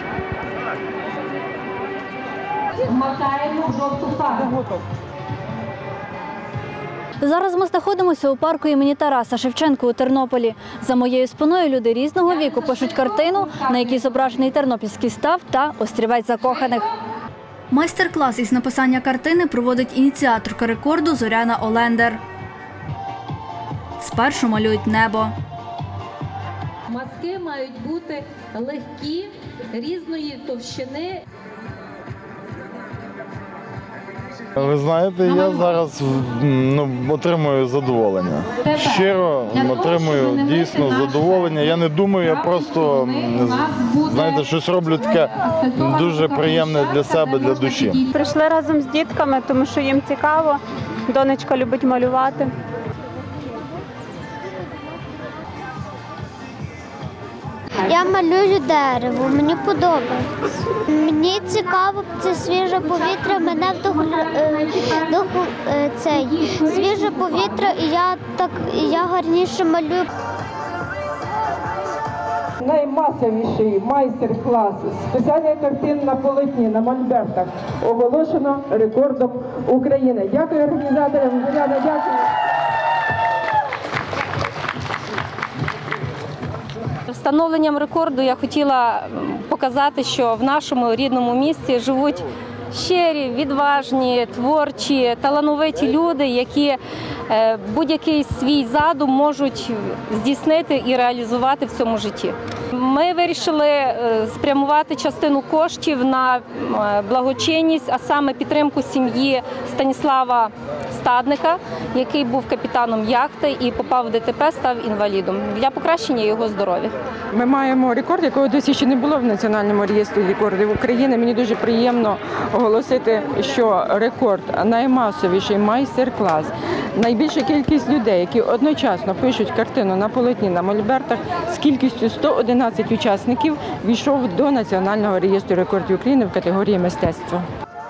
Вмотаємо в жовту фарбу. Зараз ми знаходимося у парку імені Тараса Шевченка у Тернополі. За моєю спиною люди різного віку пишуть картину, на якій зображений тернопільський став та острівець закоханих. Майстер-клас із написання картини проводить ініціаторка рекорду Зоряна Олендер. Спершу малюють небо. Мазки мають бути легкі, різної товщини. Ви знаєте, я зараз ну, отримую задоволення. Щиро отримую дійсно задоволення. Я не думаю, я просто знаєте, щось роблю таке дуже приємне для себе, для душі. Прийшли разом з дітками, тому що їм цікаво. Донечка любить малювати. Я малюю дерево, мені подобається. Мені цікаво, це свіже повітря, мене вдохля... е, е, цей свіже повітря, і я так я гарніше малюю. Наймасовіший майстер-клас з писання картин на полотні на мольбертах оголошено рекордом України. Дякую організаторам. Дякую. Встановленням рекорду я хотіла показати, що в нашому рідному місті живуть щирі, відважні, творчі, талановиті люди, які е, будь-який свій задум можуть здійснити і реалізувати в цьому житті. Ми вирішили е, спрямувати частину коштів на е, благочинність, а саме підтримку сім'ї Станіслава Стадника, який був капітаном яхти і попав в ДТП, став інвалідом для покращення його здоров'я. Ми маємо рекорд, якого досі ще не було в національному реєстрі рекордів України. Мені дуже приємно оголосити, що рекорд наймасовіший майстер-клас, найбільша кількість людей, які одночасно пишуть картину на полотні на мольбертах з кількістю 111 учасників, війшов до національного реєстру рекордів України в категорії мистецтва.